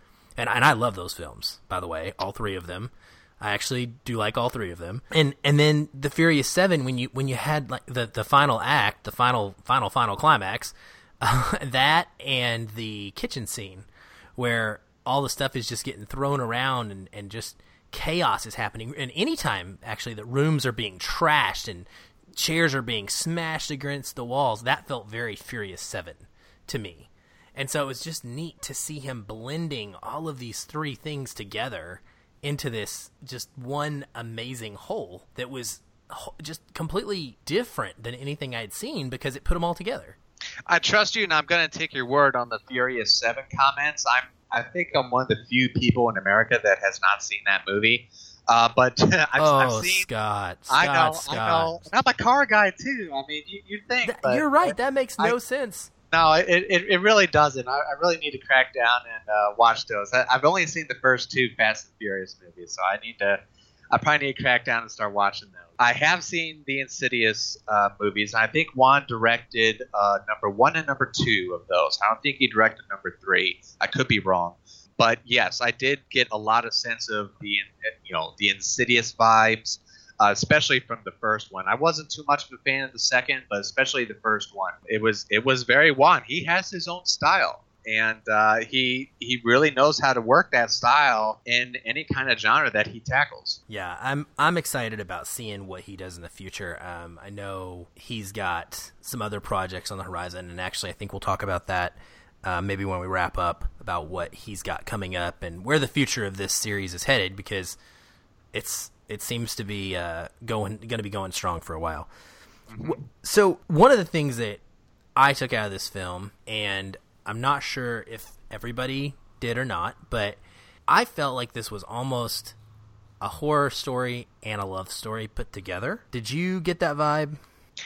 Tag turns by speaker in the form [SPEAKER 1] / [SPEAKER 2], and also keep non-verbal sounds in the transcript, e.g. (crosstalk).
[SPEAKER 1] And, and I love those films, by the way, all three of them. I actually do like all three of them. And and then the Furious Seven, when you when you had like the the final act, the final final final climax, uh, (laughs) that and the kitchen scene, where all the stuff is just getting thrown around and and just chaos is happening. And anytime actually that rooms are being trashed and chairs are being smashed against the walls, that felt very Furious Seven to me. And so it was just neat to see him blending all of these three things together into this just one amazing whole that was just completely different than anything I'd seen because it put them all together.
[SPEAKER 2] I trust you, and I'm going to take your word on the Furious Seven comments. I'm, I think I'm one of the few people in America that has not seen that movie. Uh, but (laughs) I've,
[SPEAKER 1] oh,
[SPEAKER 2] I've seen.
[SPEAKER 1] Scott, Scott,
[SPEAKER 2] I know,
[SPEAKER 1] Scott.
[SPEAKER 2] I know. And I'm a car guy too. I mean, you, you think
[SPEAKER 1] Th- you're right. That makes no
[SPEAKER 2] I,
[SPEAKER 1] sense.
[SPEAKER 2] No, it, it, really doesn't. I, I really need to crack down and uh, watch those. I, I've only seen the first two Fast and Furious movies, so I need to. I probably need to crack down and start watching those. I have seen the Insidious uh, movies, and I think Wan directed uh, number one and number two of those. I don't think he directed number three. I could be wrong, but yes, I did get a lot of sense of the you know the Insidious vibes uh, especially from the first one. I wasn't too much of a fan of the second, but especially the first one. It was it was very Wan. He has his own style, and uh, he he really knows how to work that style in any kind of genre that he tackles.
[SPEAKER 1] Yeah, I'm I'm excited about seeing what he does in the future. Um, I know he's got some other projects on the horizon, and actually, I think we'll talk about that. Uh, maybe when we wrap up about what he's got coming up and where the future of this series is headed, because it's it seems to be uh, going going to be going strong for a while. Mm-hmm. So one of the things that I took out of this film, and I'm not sure if everybody did or not, but I felt like this was almost a horror story and a love story put together. Did you get that vibe?